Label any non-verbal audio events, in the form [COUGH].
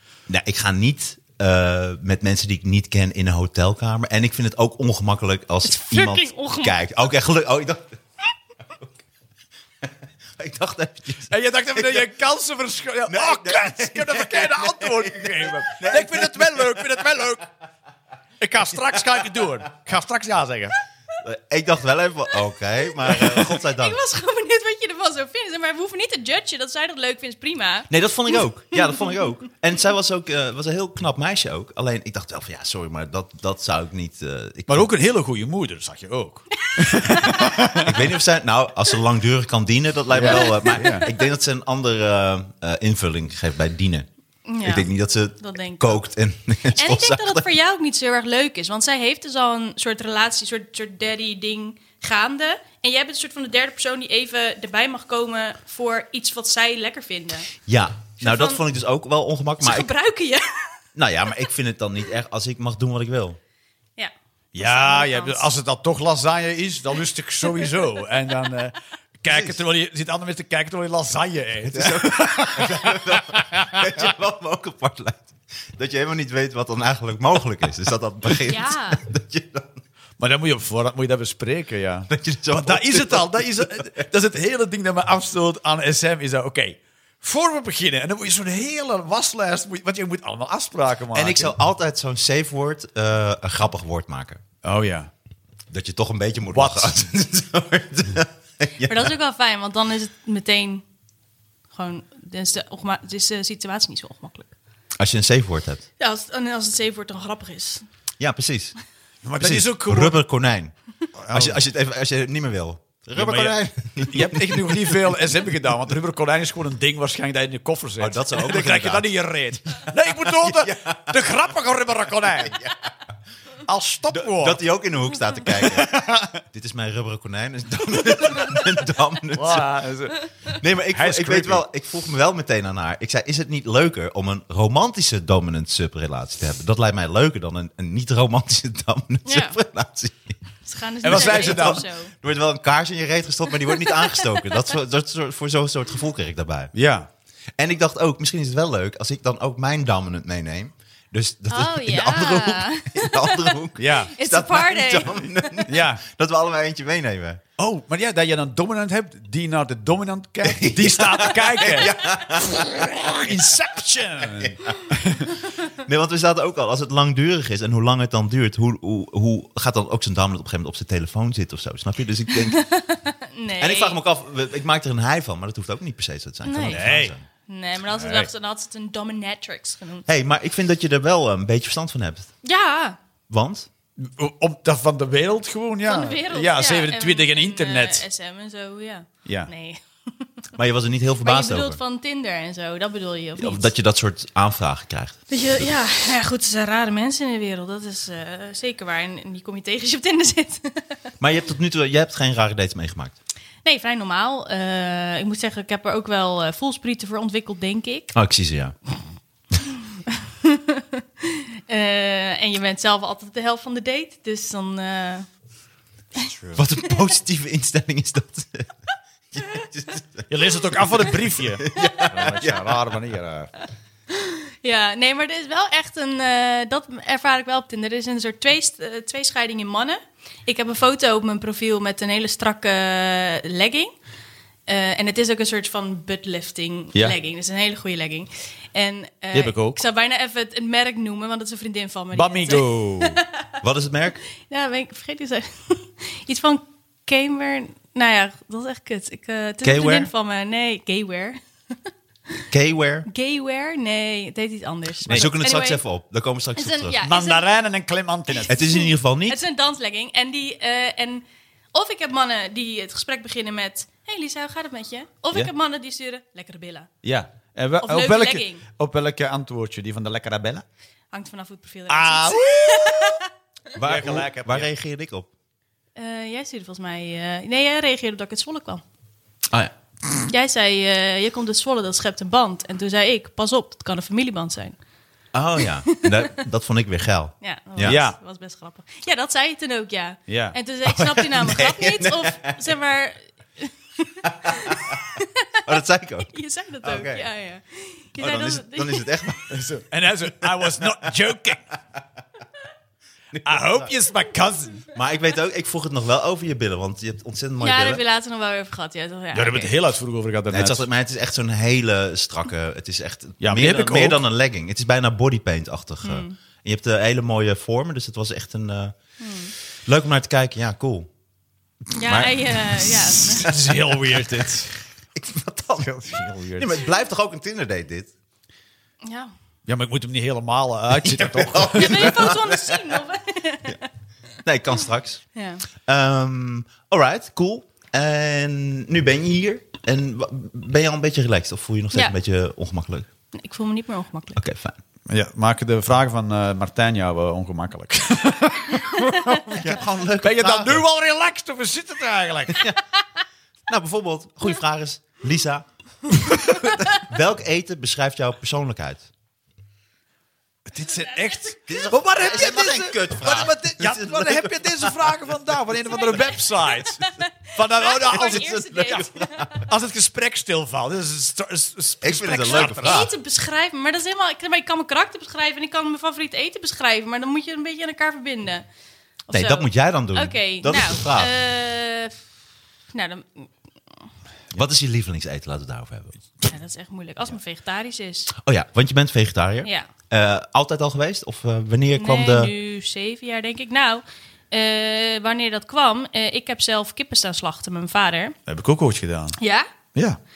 Nou, ik ga niet eh, met mensen die ik niet ken in een hotelkamer. En ik vind het ook ongemakkelijk als Het is fucking iemand ongemakkelijk. kijkt. Oké, gelukkig. Oh, ik dacht. [LAUGHS] ik dacht eventjes. En je dacht even dat [LAUGHS] je kansen verschil. Ja, oh, nee, kut! Ik heb dat [LAUGHS] verkeerde antwoord gegeven. Nee, ik vind het wel leuk, ik vind het wel leuk. Ik ga straks ga ik het doen. Ik ga straks ja zeggen. Ik dacht wel even. Oké, maar [LAUGHS] eh, godzijdank. Ik was gewoon benieuwd wat je ervan zou vinden. Maar we hoeven niet te judgen dat zij dat leuk vindt, prima. Nee, dat vond ik ook. Ja, dat vond ik [LAUGHS] ook. En zij was ook eh, was een heel knap meisje ook. Alleen ik dacht wel van ja, sorry, maar dat, dat zou ik niet. eh, ik, Maar ook een hele goede moeder, zag je [LAUGHS] ook. ik weet niet of zij. Nou, als ze langdurig kan dienen, dat lijkt me wel. eh, maar Ja. ik denk dat ze een andere eh, eh, invulling geeft bij dienen. Ja. Ik denk niet dat ze Dat denk ik kookt en. [LAUGHS] En ik denk dat het voor jou ook niet zo heel erg leuk is. Want zij heeft dus al een soort relatie, een soort, soort daddy-ding gaande. En jij bent een soort van de derde persoon die even erbij mag komen voor iets wat zij lekker vinden. Ze Ja, nou dat van- vond ik dus ook wel ongemakkelijk. Maar ik, gebruiken je. nou ja, maar ik vind het dan niet echt als ik mag doen wat ik [LAUGHS] wil. ja. [LAUGHS] Ja, andere je hebt- kant. als het dan toch lasagne is, dan lust ik sowieso. En dan eh, kijken terwijl je zit andere mensen te kijken terwijl je lasagne eet. Weet je wat me ook apart lijkt? Dat je helemaal niet weet wat dan eigenlijk mogelijk is. Dus dat dat begint. Ja. [LAUGHS] Dat je dan. Maar dan moet je op voorhand moet je dat bespreken, ja. Dat je er zo Want [LAUGHS] dat op- is het al. Dat is, het- [LAUGHS] dat is het hele ding dat me afstoot aan SM. Is dat oké? voor we beginnen, en dan moet je zo'n hele waslijst, moet je- want je moet allemaal afspraken maken. En ik zou altijd zo'n safe woord eh, een grappig woord maken. Oh ja. Dat je toch een beetje moet Wat? lachen. [LAUGHS] als het een soort- ja. Maar dat is ook wel fijn, want dan is het meteen gewoon... Dan is de, ongema- dan is de situatie niet zo ongemakkelijk. Als je een safe woord hebt. Ja, als, en als het zeven wordt dan grappig is. Ja, precies. Maar dat precies. is ook gewoon... Oh. Rubber konijn. Als, je, als, je het even, als je het niet meer wil. Ja, Rubber maar konijn. [LAUGHS] Je, je hebt echt nog niet veel SM gedaan, want rubber konijn is gewoon een ding waarschijnlijk dat je in je koffer zit. Oh, dat zou ook Dan nog krijg je dat niet in je reet. Nee, ik moet wel [LAUGHS] de, de grappige rubber konijn. Als stopwoord. Dat hij ook in de hoek staat te [LAUGHS] kijken. Dit is mijn rubberen konijn. Dus dan, [LAUGHS] en dan Voilà, dat is- Nee, maar ik, Hij vo- is ik weet creepy. wel, ik vroeg me wel meteen aan haar. Ik zei, is het niet leuker om een romantische dominant subrelatie te hebben? Dat lijkt mij leuker dan een, een niet-romantische dominant Ja. subrelatie. Ze gaan dus En niet wat zei naar ze eten of dan? zo. Er wordt wel een kaars in je reet gestopt, maar die wordt niet aangestoken. Dat, soort- dat soort, voor zo'n soort gevoel kreeg ik daarbij. Ja. En ik dacht ook, misschien is het wel leuk als ik dan ook mijn dominant meeneem. Dus dat Oh, in, de ja. andere hoek, in de [LAUGHS] andere hoek Ja. It's staat a mijn party. dominant. Ja. Dat we allemaal eentje meenemen. Oh, maar ja, dat je een dominant hebt die naar de dominant kijkt, die staat te kijken. [LAUGHS] Inception. Nee, want we zaten ook al, als het langdurig is en hoe lang het dan duurt, hoe, hoe, hoe gaat dan ook zijn dominant op een gegeven moment op zijn telefoon zitten of zo, snap je? Dus ik denk, Nee. en ik vraag me ook af, we- ik maak er een hij van, maar dat hoeft ook niet per se zo te zijn. Het kan Nee. ook een vrouw Nee. zijn. Nee, maar dan had, het wel- dan had ze het een dominatrix genoemd. hey, maar ik vind dat je er wel eh, een beetje verstand van hebt. Ja, Want? Op dat van de wereld gewoon, ja. van de wereld. Ja, 27 en, internet. eh, SM en zo, ja. Ja. Nee. Maar je was er niet heel Maar je verbaasd bedoelt over. van Tinder en zo, dat bedoel je, of niet? Of dat je dat soort aanvragen krijgt. Dat je- ja, [LAUGHS] ja, goed, er zijn rare mensen in de wereld, dat is eh, zeker waar. En, en die kom je tegen als je op Tinder zit. Maar je hebt tot nu toe je hebt geen rare dates meegemaakt. nee, vrij normaal. Eh, ik moet zeggen, ik heb er ook wel eh, voelsprieten voor ontwikkeld, denk ik. Oh, ik zie ze, ja. Ah. Eh, en je bent zelf altijd de helft van de date, dus dan... eh, [LAUGHS] Wat een positieve instelling is dat. Je leest het ook af van het briefje. Ja, dat is een rare manier. eh. Ja, nee, maar er is wel echt een. eh, dat ervaar ik wel op Tinder. Er is een soort tweest- eh, tweescheiding in mannen. Ik heb een foto op mijn profiel met een hele strakke eh, legging. Eh, en het is ook een soort van buttlifting Ja. legging. Dus een hele goede legging. En, eh, Die heb ik ook. Ik zou bijna even het, het merk noemen, want dat is een vriendin van me. die dat- [LAUGHS] Bamigo. Wat is het merk? ja, ben ik vergeet te zeggen. [LAUGHS] Iets van Gamer. Nou ja, dat is echt kut. Ik, eh het is een Gayware? vriendin van me. Nee, Gayware. K-Ware? Gayware? Nee, het heet iets anders. We zoeken het straks Anyway, even op. Daar komen we straks het op is een- terug. ja, het is een- Mandarijnen en clementines. [LAUGHS] Het is in ieder geval Het niet. is een danslegging. En, die, eh, en Of ik heb mannen die het gesprek beginnen met... hey Lisa, hoe gaat het met je? Of Ja. ik heb mannen die sturen... Lekkere billen. Ja. En we- Of op, leuke welke, legging. op welke antwoordje? Die van de lekkere bellen? Hangt vanaf hoe het profiel eruit Ah, ziet. Waar, Ja, gelijk heb waar je. reageerde ik op? Eh, jij stuurde volgens mij... eh, nee, jij reageerde dat ik uit Zwolle kwam. Ah ja. Jij zei, eh, je komt uit Zwolle, dat schept een band. En toen zei ik, pas op, dat kan een familieband zijn. Oh ja. Nee, dat vond ik weer geil. Ja, dat Ja. Was, Ja. dat was best grappig. Ja, dat zei je toen ook, ja. Ja. En toen zei ik, snap je [LAUGHS] nou mijn grap niet? Of zeg maar, Oh, dat zei ik ook. je zei dat ook. Oké. Ja, [LAUGHS] ja. Je Oh, zei dan, is het, dan is [LAUGHS] het echt waar. Zo. En hij zei, I was not [LAUGHS] joking. I hope you's my cousin. Maar ik weet ook, ik vroeg het nog wel over je billen, want je hebt ontzettend mooie ja, daar heb billen. je later nog wel weer over gehad. Ja, toch? ja, Ja, daar hebben we oké. het heel uitvoerig over gehad Nee, het daarnet. is altijd- maar het is echt zo'n hele strakke. Het is echt die meer, heb dan, ik meer ook. dan een legging. Het is bijna bodypaint-achtig. eh. Hmm. En je hebt eh, hele mooie vormen, dus het was echt een. eh, Hmm. Leuk om naar te kijken. Ja, cool. Ja, maar- hij, eh, [LAUGHS] ja. Het is heel weird, dit. [LAUGHS] Ik, [LAUGHS] wat dan? Heel weird. Nee, maar het blijft toch ook een Tinder date dit? ja. Ja, maar ik moet hem niet helemaal eh, [LAUGHS] uitzitten, toch? Ja, wil je foto anders zien? Of? Nee, kan straks. Ja. Ehm alright, cool. En nu ben je hier. En wa- ben je al een beetje relaxed of voel je je nog steeds Ja. een beetje ongemakkelijk? Oké, Nee, Ik voel me niet meer [LAUGHS] ongemakkelijk. fijn. Ja, maken de vragen van eh, Martijn jou eh, ongemakkelijk? [LAUGHS] Ik heb gewoon een leuke Ben je dan vragen. nu al relaxed of hoe zit het eigenlijk? [LAUGHS] Nou, bijvoorbeeld, goede vraag is, Lisa. Welk eten beschrijft jouw persoonlijkheid? dit zijn echt... is een- Maar waar heb dit je is deze... echt een kutvraag. Wat- wat- ja, Dit is een waar heb je deze vragen vandaan? Van een of andere website? [LAUGHS] Van, nou, nou, Voor als, de het, eerste date. als het gesprek stilvalt. Dit is een st- een s- het een gesprekstarter. leuke vraag. Eten beschrijven, maar dat is helemaal. Ik, maar ik kan mijn karakter beschrijven en ik kan mijn favoriet eten beschrijven, maar dan moet je het een beetje aan elkaar verbinden. Of Nee, zo. dat moet jij dan doen. Oké, dat nou, is de vraag. eh, nou, dan, Wat is je lievelingseten? Laten we het daarover hebben. ja, dat is echt moeilijk. Als het maar vegetarisch is. Oh ja, want je bent vegetariër. Ja. Eh, altijd al geweest? Of eh, wanneer kwam nee, de... nu zeven jaar denk ik. Nou, eh, wanneer dat kwam, eh, ik heb zelf kippen staan slachten met mijn vader. Heb ik ook ooit gedaan. Ja? Ja.